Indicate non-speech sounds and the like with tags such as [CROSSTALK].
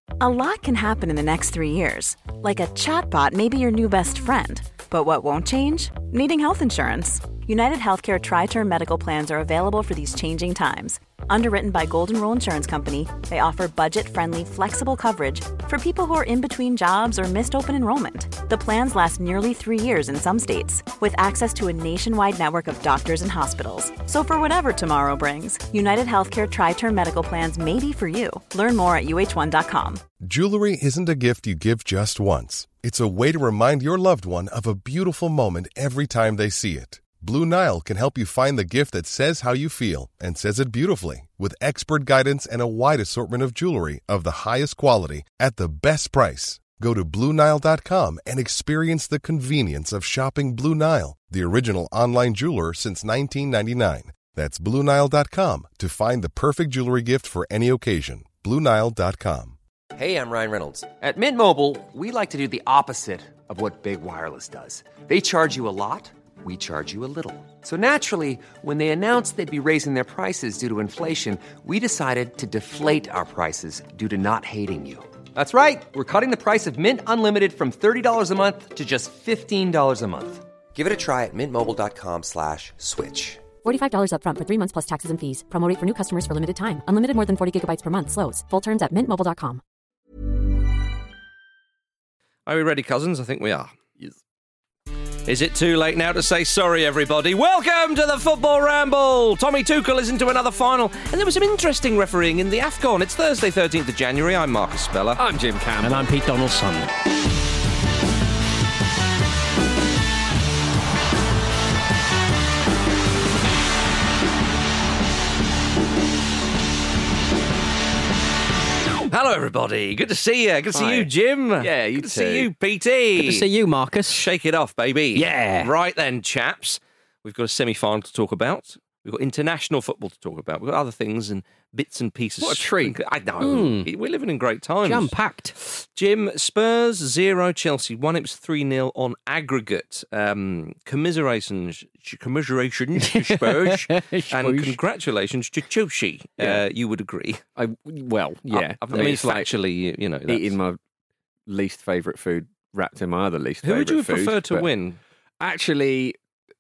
A lot can happen in the next three years. Like a chatbot may be your new best friend. But what won't change? Needing health insurance. United Healthcare Tri Term Medical Plans are available for these changing times. Underwritten by Golden Rule Insurance Company, they offer budget friendly, flexible coverage for people who are in between jobs or missed open enrollment. The plans last nearly three years in some states, with access to a nationwide network of doctors and hospitals. So, for whatever tomorrow brings, United Healthcare Tri Term Medical Plans may be for you. Learn more at uh1.com. Jewelry isn't a gift you give just once. It's a way to remind your loved one of a beautiful moment every time they see it. Blue Nile can help you find the gift that says how you feel and says it beautifully with expert guidance and a wide assortment of jewelry of the highest quality at the best price. Go to BlueNile.com and experience the convenience of shopping Blue Nile, the original online jeweler since 1999. That's BlueNile.com to find the perfect jewelry gift for any occasion. BlueNile.com. Hey, I'm Ryan Reynolds. At Mint Mobile, we like to do the opposite of what Big Wireless does. They charge you a lot, we charge you a little. So naturally, when they announced they'd be raising their prices due to inflation, we decided to deflate our prices due to not hating you. That's right. We're cutting the price of Mint Unlimited from $30 a month to just $15 a month. Give it a try at mintmobile.com slash switch. $45 upfront for three months plus taxes and fees. Promo rate for new customers for limited time. Unlimited more than 40 gigabytes per month. Slows. Full terms at mintmobile.com. Are we ready, cousins? I think we are. Is it too late now to say sorry, everybody? Welcome to the Football Ramble! Tommy Tuchel is into another final, and there was some interesting refereeing in the AFCON. It's Thursday, 13th of January. I'm Marcus Speller. I'm Jim Campbell. And I'm Pete Donaldson. Hello, everybody. Good to see you. Good to see you, Jim. Yeah, you Good to see you, PT. Good to see you, Marcus. Shake it off, baby. Yeah. Right then, chaps. We've got a semi final to talk about. We've got international football to talk about. We've got other things and bits and pieces. What a treat. I know. We're living in great times. Jam packed. Jim, Spurs 0, Chelsea 1. It was 3 0 on aggregate. Um, commiserations, commiserations [LAUGHS] to Spurs and congratulations to Chelsea. Yeah. Uh, you would agree. I, well, yeah. I, I mean, it's like you, know. eating my least favourite food wrapped in my other least Who would you food. prefer to win? Actually,